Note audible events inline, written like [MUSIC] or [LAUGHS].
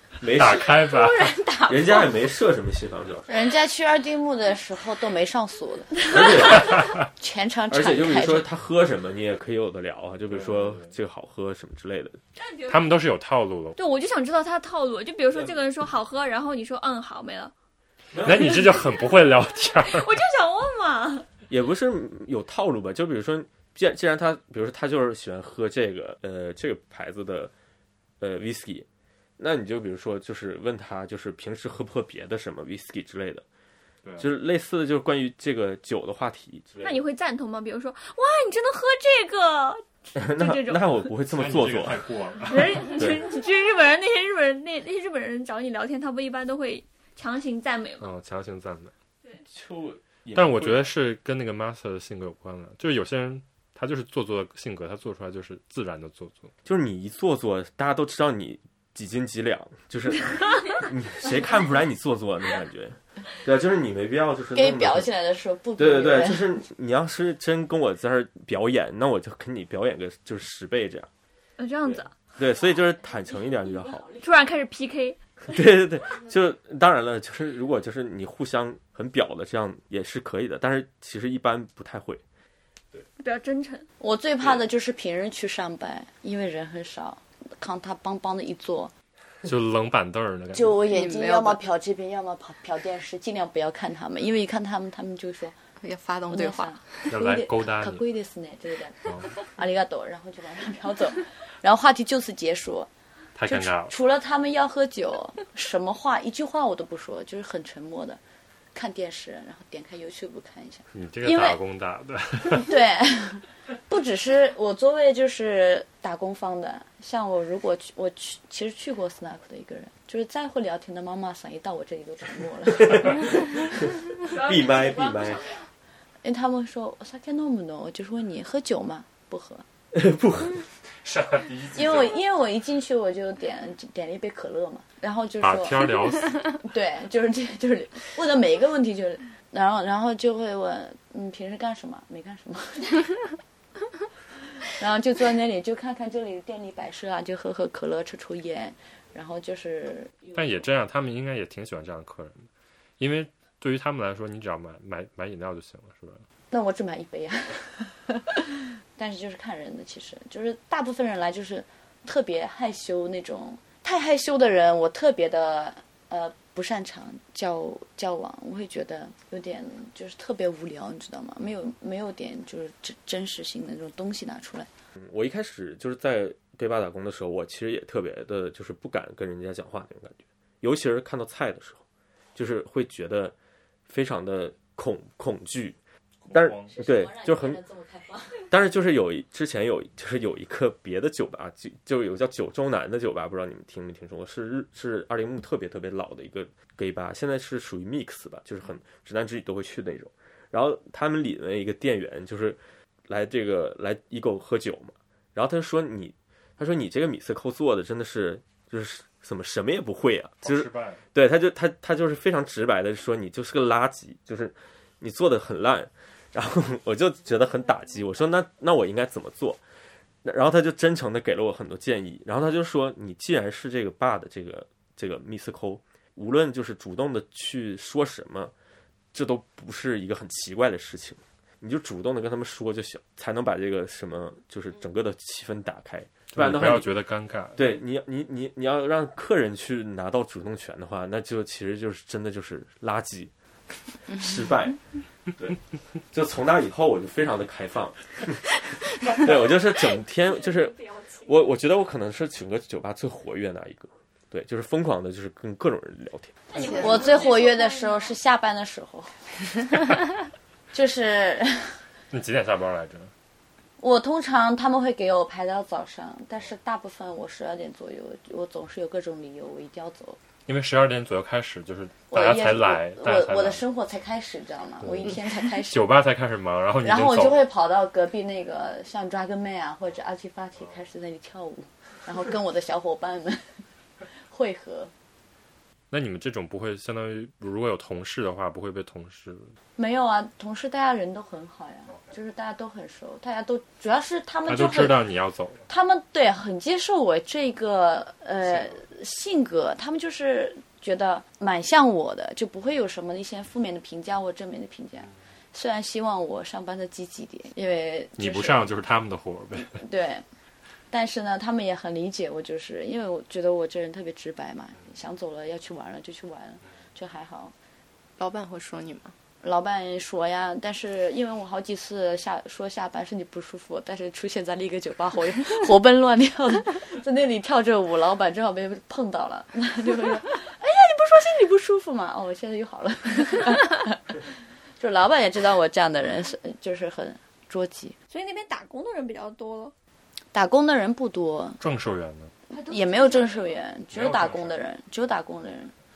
没打开吧。人家也没设什么新房，主 [LAUGHS] 要是，人家去二丁目的时候都没上锁的，而且。全场而敞且就比如开说着。他喝什么，你也可以有的聊啊，就比如说对对对这个好喝什么之类的。 [LAUGHS] 他们都是有套路了，对，我就想知道他的套路。就比如嗯说这个人说好喝，然后你说嗯好 [LAUGHS] 没了，那你这就很不会聊天儿。我就想问嘛。也不是有套路吧，就比如说，既然既然他，比如说他就是喜欢喝这个呃这个牌子的呃 whisky，那你就比如说就是问他就是平时喝不喝别的什么 whisky 之类的对，就是类似的就是关于这个酒的话题之类那的。 [LAUGHS] 你会赞同吗？比如说哇，你真的喝这个？那就这种那我不会这么做作，啊太过了。人，你 [LAUGHS] 去对你去日本人那些日本人那那些日本人找你聊天，他不一般都会强行赞美吗？嗯，强行赞美。就也但我觉会得嗯是跟那个 master 的性格有关了，就是有些人他就是做作的性格，他做出来就是自然的做作。就是你一做作，大家都知道你几斤几两，就是你谁看不出来你做作那种感觉。对，就是你没必要就是给弄得裱很起来的时候不对对不以为对，就是你要是真跟我在这儿表演，那我就跟你表演个就是十倍这样。呃，这样子啊，对，所以就是坦诚一点比较好。突然开始 PK，对对对，就当然了，就是如果就是你互相很表的这样也是可以的，但是其实一般不太会。比较真诚。我最怕的就是平日去上班，因为人很少，看他邦邦的一坐，就冷板凳儿的感觉。就我眼睛嗯没有要么的瞟这边，要么瞟瞟电视，尽量不要看他们，因为一看他们，他们就说要发动我对在话想。要可来贵勾的搭可你，贵的是呢，对的，哦 [LAUGHS] 阿里嘎多，然后就往上飘走， [LAUGHS] 然后话题就此结束。太就尴尬了。除了他们要喝酒，什么话一句话我都不说，就是很沉默的看电视，然后点开 YouTube 看一下。你这因个为打工打的，对，不只是我座位就是打工方的，像我如果去我去其实去过 Snack 的一个人，就是再会聊天的妈妈桑一到我这里都沉默了，闭麦闭麦，因为他们说我 sake no no，我就是问你喝酒吗？不喝，上第一 [LAUGHS] 因为我因为我一进去我就点点了一杯可乐嘛，然后就 [LAUGHS] 把说啊天儿聊死，对，就是这 [LAUGHS] 就是问的每一个问题就是，然后然后就会问，嗯，平时干什么？没干什么。 [LAUGHS] 然后就坐在那里，就看看这里店里摆设啊，就喝喝可乐，抽抽烟，然后就是，但也这样，他们应该也挺喜欢这样的客人的，因为对于他们来说，你只要买买买饮料就行了，是吧？那我只买一杯啊。 [LAUGHS] 但是就是看人的，其实就是大部分人来就是特别害羞那种，太害羞的人我特别的呃不擅长交交往，我会觉得有点就是特别无聊，你知道吗？没有没有点就是真真实性的那种东西拿出来。我一开始就是在 gay bar 打工的时候，我其实也特别的，就是不敢跟人家讲话那种感觉，尤其是看到菜的时候，就是会觉得非常的恐恐惧。但是对，就很，但是就是有一之前有就是有一个别的酒吧，就就是有叫九州南的酒吧，不知道你们听没听说过？是日是二零木特别特别老的一个 gay 吧，现在是属于 mix 吧，就是很直男直女都会去的那种。然后他们里面一个店员就是来这个来一狗喝酒嘛，然后他就说你，他说你这个米色扣做的真的是就是怎么什么也不会啊，就是败。对，他就他他就是非常直白的说你就是个垃圾，就是你做的很烂。然后我就觉得很打击，我说那那我应该怎么做？那然后他就真诚的给了我很多建议，然后他就说你既然是这个爸的这个这个密斯抠，无论就是主动的去说什么，这都不是一个很奇怪的事情，你就主动的跟他们说就行，才能把这个什么就是整个的气氛打开，不然你的不话要你觉得尴尬，对你，你你你要让客人去拿到主动权的话，那就其实就是真的就是垃 [LAUGHS] 圾，失败。对，就从那以后我就非常的开放。 [LAUGHS] 对我就是整天就是我，我觉得我可能是整个酒吧最活跃的那一个。对，就是疯狂的，就是跟各种人聊 [LAUGHS] 天。我最活跃的时候 [LAUGHS] 是下班 [LAUGHS] 的时候，就是你几点下班来着？我通常他们会给我排到早上，但是大部分我十二点左右，我总是有各种理由，我一定要走。因为十二点左右开始，就是我大的家夜才来，我大家才我来我嗯的生活才开始，知道吗？我一天才开始。酒吧才开始忙，然后你然后我走就会跑到隔壁那个像 Dragon Man 啊或者 a r t i f a t i 开始在那里跳舞，然后跟我的小伙伴们汇合。那你们这种不会相当于如果有同事的话，不会被同事没有啊，同事大家人都很好呀，就是大家都很熟，大家都主要是他他们都就知很道你要走了，他们对很接受我这个呃性格，他们就是觉得蛮像我的，就不会有什么一些负面的评价或正面的评价。虽然希望我上班的积极点，因为、就是、你不上就是他们的活儿呗。对，但是呢，他们也很理解我，就是因为我觉得我这人特别直白嘛，想走了要去玩了就去玩了，就还好。老板会说你吗？老板说呀，但是因为我好几次下说下半身体不舒服，但是出现在另一个酒吧活活蹦乱跳的，在那里跳着舞，老板正好被碰到了， [LAUGHS] 就会说：“哎呀，你不是说心里不舒服吗？”哦，我现在又好了。 [LAUGHS] 就老板也知道我这样的人是就是很捉急，所以那边打工的人比较多了。打工的人不多，撞售员呢？也没有正式员，只没有有打正式工的人，只有打工的人。